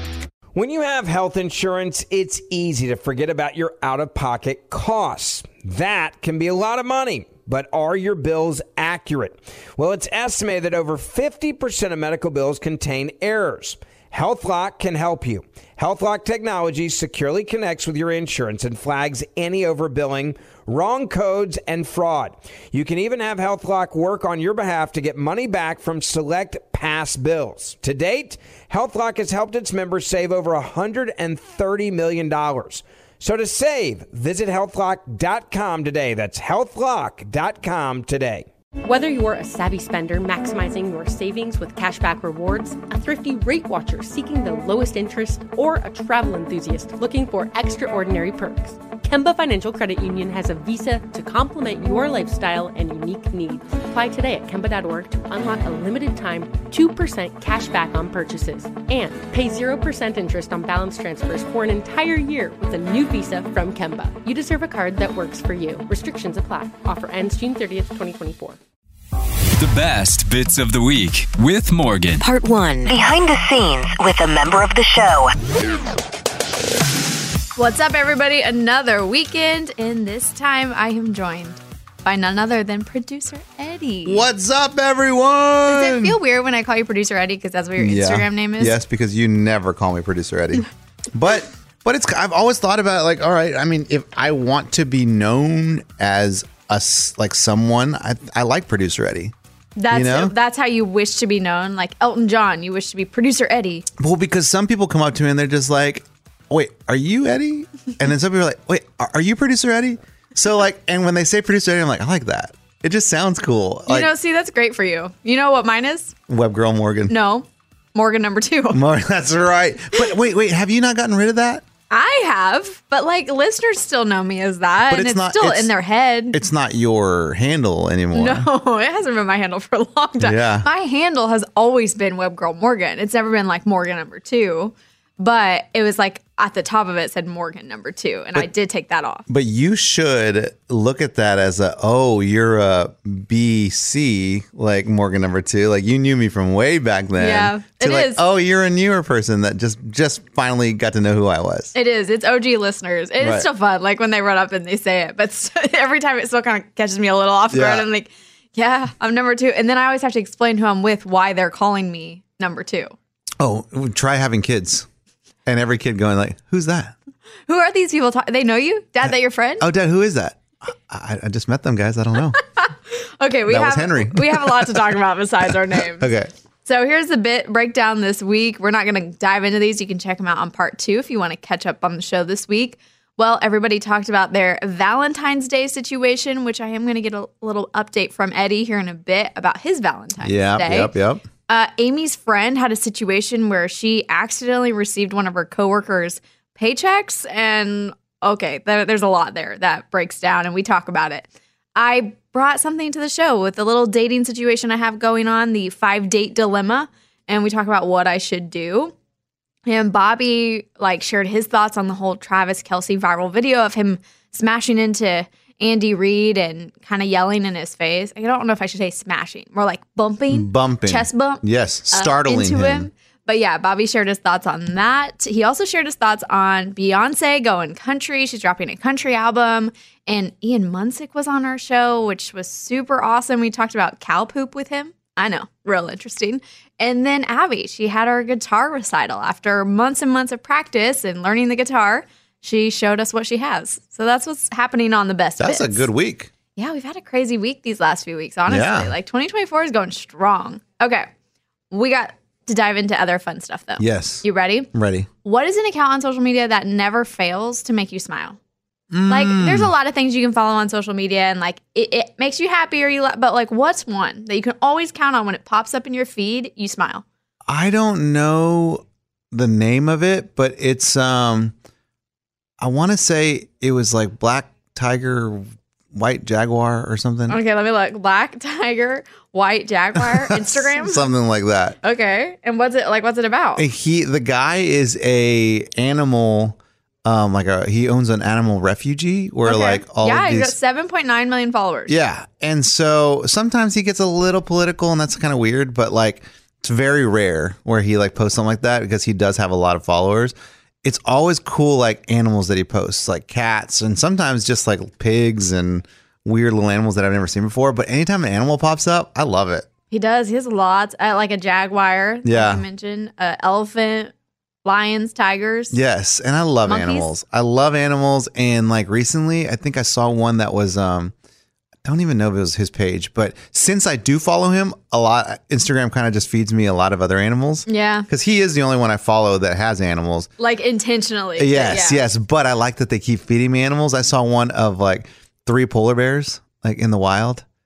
When you have health insurance, it's easy to forget about your out of pocket costs. That can be a lot of money. But are your bills accurate? Well, it's estimated that over 50% of medical bills contain errors. HealthLock can help you. HealthLock technology securely connects with your insurance and flags any overbilling, wrong codes, and fraud. You can even have HealthLock work on your behalf to get money back from select past bills. To date, HealthLock has helped its members save over $130 million. So to save, visit healthlock.com today. That's healthlock.com today. Whether you're a savvy spender maximizing your savings with cashback rewards, a thrifty rate watcher seeking the lowest interest, or a travel enthusiast looking for extraordinary perks, Kemba Financial Credit Union has a visa to complement your lifestyle and unique needs. Apply today at Kemba.org to unlock a limited time 2% cash back on purchases and pay 0% interest on balance transfers for an entire year with a new visa from Kemba. You deserve a card that works for you. Restrictions apply. Offer ends June 30th, 2024. The best bits of the week with Morgan. Part one Behind the scenes with a member of the show. What's up, everybody? Another weekend, and this time I am joined by none other than producer Eddie. What's up, everyone? Does it feel weird when I call you producer Eddie because that's what your Instagram name is? Yes, because you never call me producer Eddie. but but it's I've always thought about like, all right, I mean, if I want to be known as us like someone, I I like producer Eddie. That's You know? that's how you wish to be known. Like Elton John, you wish to be producer Eddie. Well, because some people come up to me and they're just like, "Wait, are you Eddie?" And then some people are like, "Wait, are are you producer Eddie?" So like, and when they say producer Eddie, I'm like, I like that. It just sounds cool. you Like know, see, that's great for you. You know what mine is? Web Girl Morgan. No, Morgan number two. Morgan, that's right. But wait, wait, have you not gotten rid of that? I have, but like listeners still know me as that, But and it's it's, not- still it's- in their head. It's not your handle anymore. No, it hasn't been my handle for a long time. Yeah. My handle has always been Web Girl Morgan. It's never been like Morgan number two, but it was like at the top of it said Morgan number two. And I did take that off. But you should look at that as a oh, you're a BC like Morgan number two, like you knew me from way back then. Yeah, to it like, is. Oh, you're a newer person that just just finally got to know who I was. It is. It's OG listeners. It's Right. still fun, like when they run up and they say it. But so, every time it still kind of catches me a little off guard. Yeah. I'm like, yeah, I'm number two. And then I always have to explain who I'm with, why they're calling me number two. Oh, try having kids, and every kid going like, who's that? Who are these people? Talk- they know you, Dad. That your friend? Oh, dad, who is that? I, I, I just met them, guys. I don't know. Okay, we that was have Henry. we have a lot to talk about besides our names. okay. So here's the bit breakdown this week. We're not going to dive into these. You can check them out on part two if you want to catch up on the show this week. Well, everybody talked about their Valentine's Day situation, which I am going to get a little update from Eddie here in a bit about his Valentine's Yep. Day. Yep. Yep. Uh, Amy's friend had a situation where she accidentally received one of her coworkers' paychecks, and okay, there, there's a lot there that breaks down, and we talk about it. I brought something to the show with the little dating situation I have going on, the five date dilemma, and we talk about what I should do. And Bobby like shared his thoughts on the whole Travis Kelsey viral video of him smashing into Andy Reid and kind of yelling in his face. I don't know if I should say smashing, more like bumping, Bumping. chest bump Yes. uh, Startling into him. But yeah, Bobby shared his thoughts on that. He also shared his thoughts on Beyonce going country. She's dropping a country album. And Ian Munsick was on our show, which was super awesome. We talked about cow poop with him. I know, real interesting. And then Abby, she had her guitar recital after months and months of practice and learning the guitar. She showed us what she has. So that's what's happening on the best. That's a Bits. good week. Yeah, we've had a crazy week these last few weeks, honestly. Yeah. Like 2024 is going strong. Okay. We got to dive into other fun stuff though. Yes. You ready? I'm ready? What is an account on social media that never fails to make you smile? Like Mm. there's a lot of things you can follow on social media and like it, it makes you happy or you la- but like what's one that you can always count on when it pops up in your feed, you smile. I don't know the name of it, but it's um I want to say it was like Black Tiger, White Jaguar or something. Okay, let me look. Black tiger, white jaguar, Instagram. something like that. Okay, and what's it like? What's it about? He the guy is a animal um like a he owns an animal refugee where Okay. like all yeah, of he's these got seven point nine million followers. Yeah. And so sometimes he gets a little political and that's kind of weird, but like it's very rare where he like posts something like that because he does have a lot of followers. It's always cool like animals that he posts, like cats and sometimes just like pigs and weird little animals that I've never seen before, but anytime an animal pops up, I love it. he does. He has lots, uh, like a jaguar. that Yeah. you mentioned uh, elephant, lions, tigers. Yes, and I love Monkeys? animals. I love animals, and like recently, I think I saw one that was um, I don't even know if it was his page, but since I do follow him a lot, Instagram kind of just feeds me a lot of other animals. Yeah. because he is the only one I follow that has animals. like intentionally. Uh, Yes, yeah. yes, but I like that they keep feeding me animals. I saw one of like three polar bears like in the wild.